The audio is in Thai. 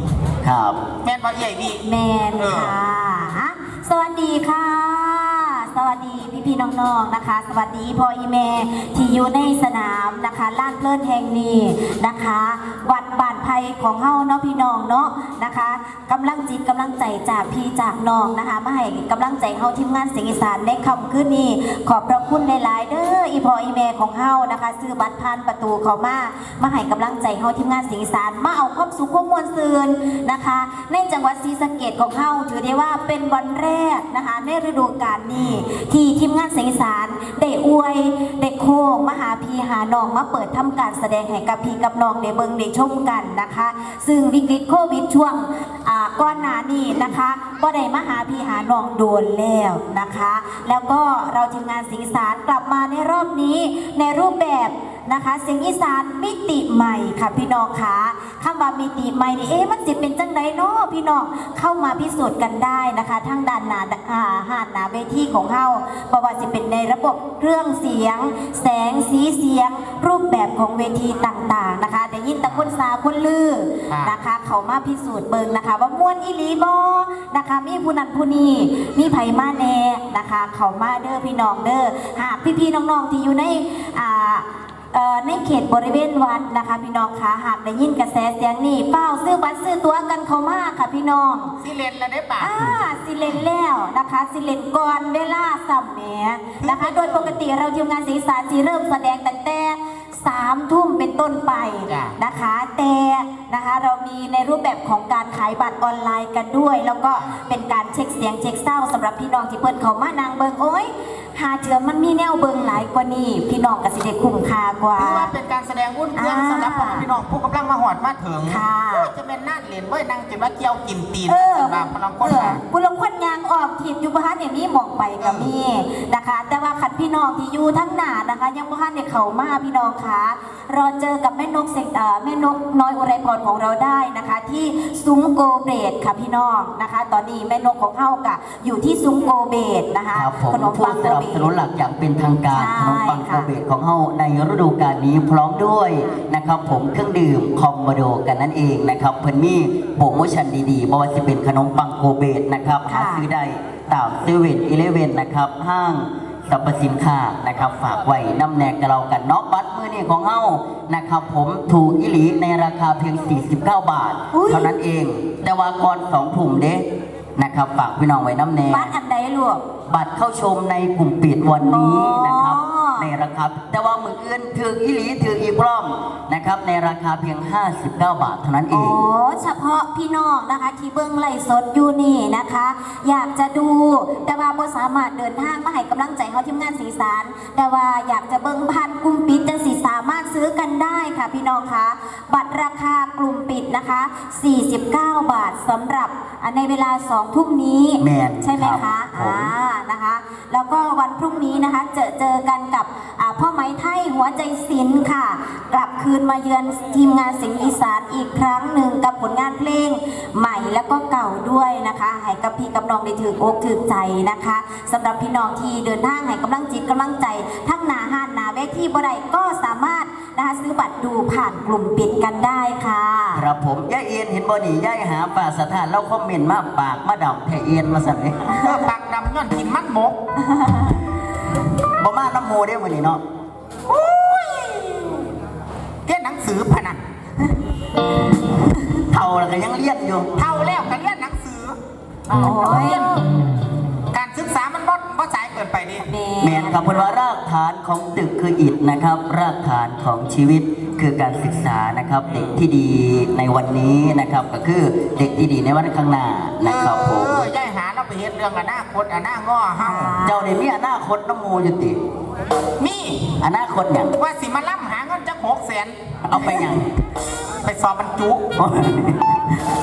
ครับ แม่นว่าใหญ่วีแมนเออ ค่ะ สวัสดีค่ะ สวัสดีพี่พี่ๆน้องๆนะคะ สวัสดีพ่ออีเมที่อยู่ในสนามนะคะล้านเพลินแห่งนี้นะคะ วัดบ้าน ไผ่ของเฮาเนาะพี่น้องเนาะนะคะกำลังจิตกำลังใจจากพี่จากน้องนะคะมาให้กำลังใจเฮาทีมงานเสียงอีสานในคำคืนนี้ขอบพระคุณหลายๆเด้ออีพออีเมของเฮานะคะ ซื้อบัตรผ่านประตูเขามามาให้กำลังใจเฮาทีมงานเสียงอีสานมาเอาความสุขความมวลซืนนะคะ ในจังหวัดศรีสะเกดของเฮาถือได้ว่าเป็นวันแรกนะคะในฤดูกาลนี้ที่ทีมงานเสียงอีสานได้อวยได้โค้งมาหาพี่หาน้องมาเปิดทำการแสดงให้กับพี่กับน้องได้เบิ่งได้ชมกันนะคะ ซึ่งวิกฤตโควิดช่วงก้อนหนานี้นะคะก็ได้มาหาพี่หาน้องโดนแล้วนะคะ แล้วก็เราทีมงานสียงอีสารกลับมาในรอบนี้ในรูปแบบ นะคะ เสียงอีสานมิติใหม่ค่ะพี่น้องคะคำว่ามิติใหม่นี่เอ๊ะมันจะเป็นจังไดเนาะพี่น้องเข้ามาพิสูจน์กันได้นะคะทั้งด้านหน้าอ่าหาดหนาเวทีของเฮาบ่ว่าจะเป็นในระบบเครื่องเสียง แสงสีเสียง รูปแบบของเวทีต่างๆนะคะได้ยินแตะคนซาคนลือค่ะนะคะ เขามาพิสูจน์เบิงนะคะ ว่าม่วนอีหลีบอนะคะ มีผู้นั้นผู้นี้มีไผมาแน่นะคะ เขามาเด้อพี่น้องเด้อหากพี่ๆน้องๆที่อยู่ในอ่า เอ่อในเขตบริเวณวัดนะคะ พี่น้องคะหากได้ยินกระแสเสียงนี่เป้าซื้อบัตรซื้อตั๋วกันเขามาค่ะพี่น้องสิเลนแล้วได้ป่ะ อ่าสิเลนแล้วนะคะสิเลนก่อนเวลาสัมแหมนะคะ โดยปกติเราทีมงานสีสานสีเริ่มแสดงตั้งแต่สามทุ่มเป็นต้นไปจ้ะ นะคะ แต่นะคะเรามีในรูปแบบของการขายบัตรออนไลน์กันด้วย แล้วก็เป็นการเช็คเสียงเช็คเศร้าสำหรับพี่น้องที่เปิดเขามานางเบิงโอ้ย หาเถื่อมันมีแนวเบิงหลายกว่านี้ พี่น้องกสิเดคุ้มค่ากว่า ถือว่าเป็นการแสดงวุ่นเครื่องอ่าสำหรับพ่อแม่พี่น้องผู้กำลังมาหอดมาถึงค่ะ โอ้ยจะเป็นน่าเรียนเว้ยนั่งกินว่าเกี่ยวกินตีนเออแบบพลังคนเออมาบุรคนยางออกทีมอยู่บ้านเนี่ยมีหมองไปกับมีนะคะ แต่ว่าขัดพี่น้องที่อยู่ทั้งหนานะคะ ยังบ้านเนี่ยเขามาพี่น้องคะรอเจอกับแม่นกเสกเอ่อแม่นกน้อยอุไรพรของเราได้นะคะ ที่ซุ้มโกเบตค่ะพี่น้องนะคะ ตอนนี้แม่นกของเฮากะอยู่ที่ซุ้มโกเบตนะคะครับผมขนมผู้ปังสโกนับเบสนุนตหลักอย่างเป็นทางการใช่ขนมปังโกค่ะเบตของเฮาในฤดูกาลนี้พร้อมด้วยนะครับผมเครื่องดื่มคอมโบโดกันนั่นเองนะครับเพิ่นมีโปรโมชั่นดีๆบ่ว่าจะเป็นขนมปังโกเบตนะครับหาค่ะซื้อได้ตามเซเว่นอีเลเว่นนะครับห้างสรรพสินค้านะครับฝากไว้น้ำแนกกับเรากันเนาะบัตรมือนี่ของเฮานะครับผมถูกอิหลีในราคาเพียง 49 บาทอุ๊ยเท่านั้นเอง แต่ว่าก่อนสองถุ่มเด้นะครับฝากพี่น้องไว้น้ำแนบ้านอันใด ลูก บัตรเข้าชมในกลุ่มปิดวันนี้นะครับอ๋อในราคาแต่ว่ามืออื่นถืออีหลีถืออีกรอบนะครับ ในราคาเพียง 59 บาทเท่านั้นเออ๋องเฉพาะพี่น้องนะคะ ที่เบิ้งไล่สดอยู่นี่นะคะ อยากจะดูแต่ว่าบ่สามารถเดินทางมาให้กำลังใจเขาทีมงานสีสารแต่ว่าอยากจะเบิ้งพันกลุ่มปิดจังสีสามารถซื้อกันได้ค่ะพี่น้องคะบัตรราคากลุ่มปิดนะคะ 49 บาทสำหรับอะในเวลา2ทุ่มนี้แม่นใช่ไหมครัคะบผม อ่านะคะ แล้วก็วันพรุ่งนี้นะคะเจอเจอกันกับอ่าพ่อไม้ไทยหัวใจศิลป์ค่ะ กลับคืนมาเยือนทีมงานเสียงอีสานอีกครั้งหนึ่งกับผลงานเพลงใหม่แล้วก็เก่าด้วยนะคะให้กับพี่กับน้องได้ถืออกถือใจนะคะสำหรับพี่น้องที่เดินทางให้กำลังจิตกำลังใจทั้ ทีบ่ได้ก็สามารถนะคะซื้อบัตรดูผ่านกลุ่มปิดกันได้ค่ะ ครับผมย่าเอียนเห็นบ่นี่ย่าหาป่าสถานแล้วคอมเมนต์มาปากมาดำแทเอียนมาสั่นเลยเออปากดำย้อนกินมันหมกบ่มาน้ำโมได้มื้อนี้เนาะเรียนหนังสือพะนันเท่าแล้วก็ยังเรียนอยู่ เท่าแล้วก็เรียนหนังสือโอ้ย การศึกษามันบ่บ่สายเกินไปดิ แมนครับเพราะว่ารากฐานของตึกคืออิฐนะครับ รากฐานของชีวิตคือการศึกษานะครับ เด็กที่ดีในวันนี้นะครับ ก็คือเด็กที่ดีในวันข้างหน้านะครับผมเออย่ายหาเราไปเห็นเรื่องอนาคตอนาง้อเฮาเจ้าได้มีอนาคตน้ำโมอยู่ติ มีอนาคตเนี่ยงว่าสิมาล่ำหาเงินจักหกแสนเอาไปยังไปสอบบรรจุ